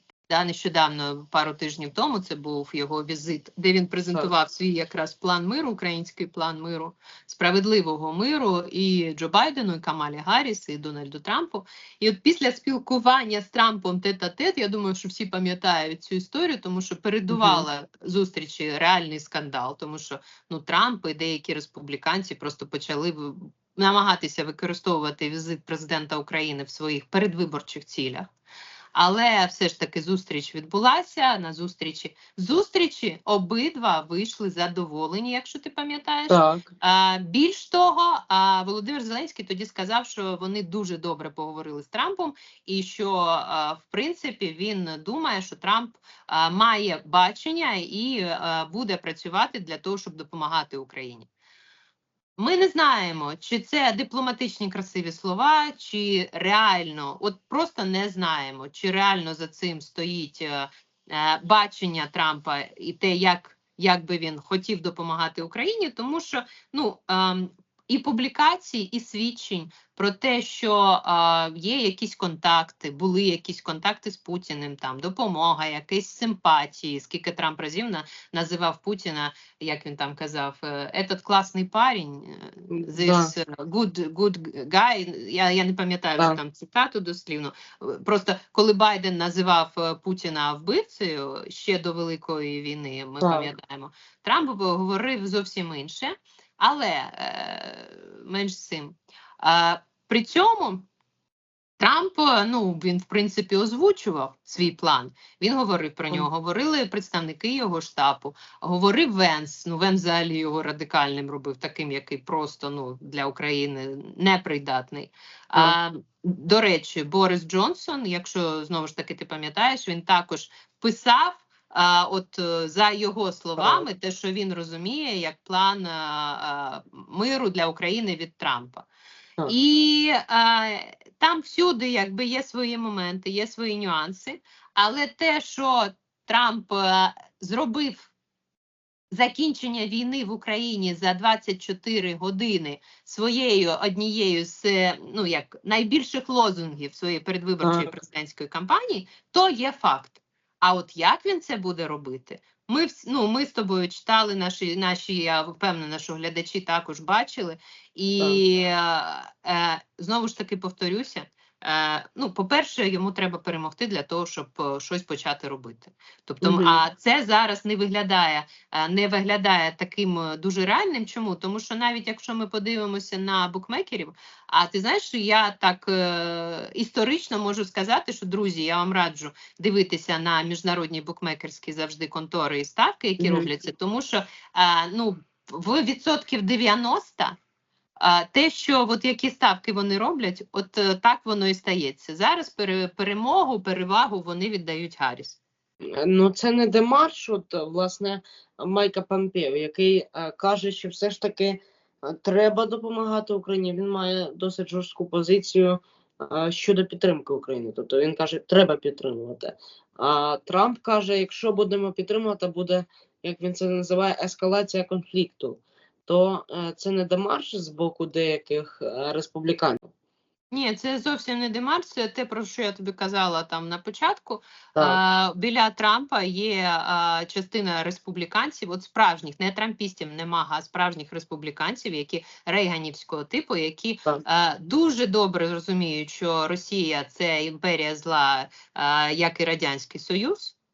да, нещодавно, пару тижнів тому, це був його візит, де він презентував свій якраз план миру, український план миру, справедливого миру і Джо Байдену, і Камалі Гарріс, і Дональду Трампу. І от після спілкування з Трампом тет-а-тет, я думаю, що всі пам'ятають цю історію, тому що передувала зустрічі реальний скандал, тому що ну Трамп і деякі республіканці просто почали намагатися використовувати візит президента України в своїх передвиборчих цілях. Але все ж таки зустріч відбулася. На зустрічі зустрічі обидва вийшли задоволені, якщо ти пам'ятаєш. Так. А, більш того, а, Володимир Зеленський тоді сказав, що вони дуже добре поговорили з Трампом, і що а, в принципі він думає, що Трамп а, має бачення і а, буде працювати для того, щоб допомагати Україні. Ми не знаємо, чи це дипломатичні красиві слова, чи реально, от просто не знаємо, чи реально за цим стоїть е, е, бачення Трампа і те, як, як би він хотів допомагати Україні, тому що ну ем, і публікацій, і свідчень про те, що е, є якісь контакти, були якісь контакти з Путіним, там допомога, якісь симпатії, скільки Трамп разів на, називав Путіна, як він там казав, е, «Этот класний парень, е, this е, good, good guy, я, я не пам'ятаю вже там цитату дослівно. Просто коли Байден називав Путіна вбивцею ще до Великої війни, ми пам'ятаємо, Трамп говорив зовсім інше, але е, менш з цим. Е, при цьому Трамп, е, ну він в принципі озвучував свій план. Він говорив про нього. Говорили представники його штабу. Говорив Венс. Ну Венс взагалі його радикальним робив, таким, який просто ну для України непридатний. А, до речі, Борис Джонсон, якщо знову ж таки ти пам'ятаєш, він також писав. От е, за його словами, те, що він розуміє як план а, а, миру для України від Трампа. І е, там всюди якби є свої моменти, є свої нюанси. Але те, що Трамп е, зробив закінчення війни в Україні за 24 години своєю однією з е, ну як найбільших лозунгів своєї передвиборчої президентської кампанії, то є факт. А от як він це буде робити? Ми ну, ми з тобою читали наші, наші я впевнена, що глядачі також бачили. І е, е, знову ж таки повторюся. Е, ну, по-перше, йому треба перемогти для того, щоб е, щось почати робити. Тобто, Мгм. а це зараз не виглядає, е, не виглядає таким дуже реальним. Чому? Тому що навіть якщо ми подивимося на букмекерів, а ти знаєш, що я так е, історично можу сказати, що друзі, я вам раджу дивитися на міжнародні букмекерські завжди контори і ставки, які Мгм. робляться, тому що е, ну в відсотків 90 а, те, що от які ставки вони роблять, от е, так воно і стається. Зараз пере, перемогу, перевагу вони віддають Гарріс. Ну, це не демарш, от, власне, Майка Помпео, який е, каже, що все ж таки е, треба допомагати Україні. Він має досить жорстку позицію е, щодо підтримки України. Тобто він каже, треба підтримувати. А Трамп каже, якщо будемо підтримувати, буде, як він це називає, ескалація конфлікту. То е, це не демарш з боку деяких е, республіканців. Ні, це зовсім не демарш, це те, про що я тобі казала там на початку. А, біля Трампа є а, частина республіканців, от справжніх, не трампістів, не мага, а справжніх республіканців, які рейганівського типу, які а, дуже добре розуміють, що Росія це імперія зла, а, як і Радянський Союз.